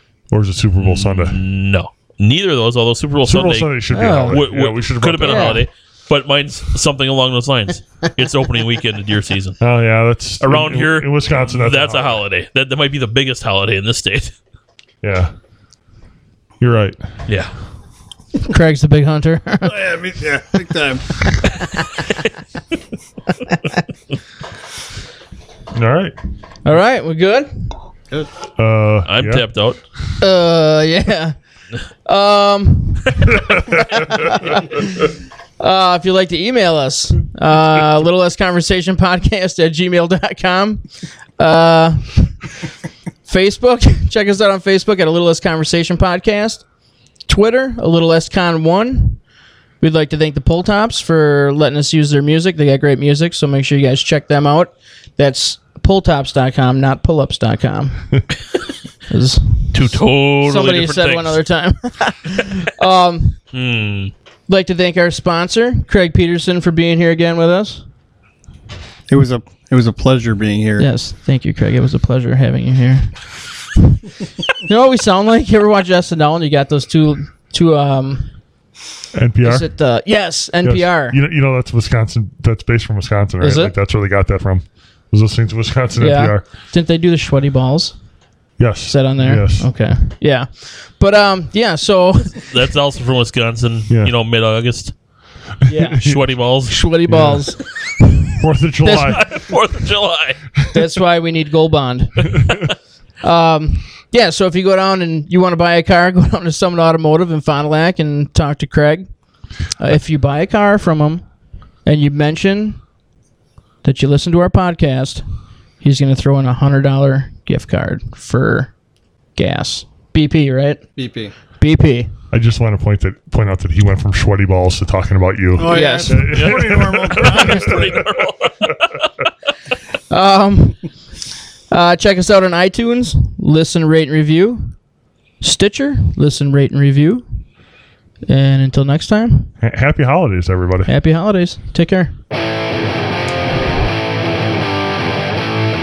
or is it Super Bowl Sunday? no, neither of those. Although Super Bowl Super Bowl Mm, Sunday, Sunday should be. a Oh. holiday. w- w- yeah, we should could have been a Yeah. holiday, but mine's something along those lines. it's opening weekend of deer season. Oh yeah, that's Around in, here, in Wisconsin. That's, That's a holiday. That that might be the biggest holiday in this state. Yeah, you're right. Yeah. Craig's the big hunter. yeah, me, yeah, big time. All right. All right, we're good. Uh, I'm yeah. tapped out. Uh, yeah. Um. uh, if you'd like to email us, uh, little less conversation podcast at gmail.com. Uh, Facebook, check us out on Facebook at a little less conversation podcast. Twitter, a little less con one. We'd like to thank the Pull Tops for letting us use their music. They got great music, so make sure you guys check them out. That's pulltops.com, not pullups.com. 'Cause- Two totally somebody different said things. one other time. um, Like to thank our sponsor, Craig Peterson, for being here again with us. It was a it was a pleasure being here. Yes, thank you, Craig. It was a pleasure having you here. you know what we sound like? You ever watch SNL and you got those two two um NPR. is it uh yes Yes. NPR You know, you know that's Wisconsin. That's based from Wisconsin, right? Is it? Like, that's where they got that from. Was listening to Wisconsin Yeah. NPR. didn't they do the sweaty balls Yes. set on there? Oh. Yes. Okay. Yeah. But um yeah so That's also from Wisconsin. Yeah. You know, mid August. yeah Sweaty balls. sweaty balls. Fourth of July. Fourth of July. That's why we need Gold Bond. um, yeah, so if you go down and you want to buy a car, go down to Summit Automotive in Fond du Lac and talk to Craig. Uh, if you buy a car from him and you mention that you listen to our podcast, he's going to throw in a $100 gift card for gas. BP, right? BP. BP. I just want to point that point out that he went from sweaty balls to talking about you. Oh Yes. yes. Pretty normal. Pretty normal. Um, uh, check us out on iTunes. Listen, rate, and review. Stitcher. Listen, rate, and review. And until next time, Ha- Happy holidays, everybody. happy holidays. Take care.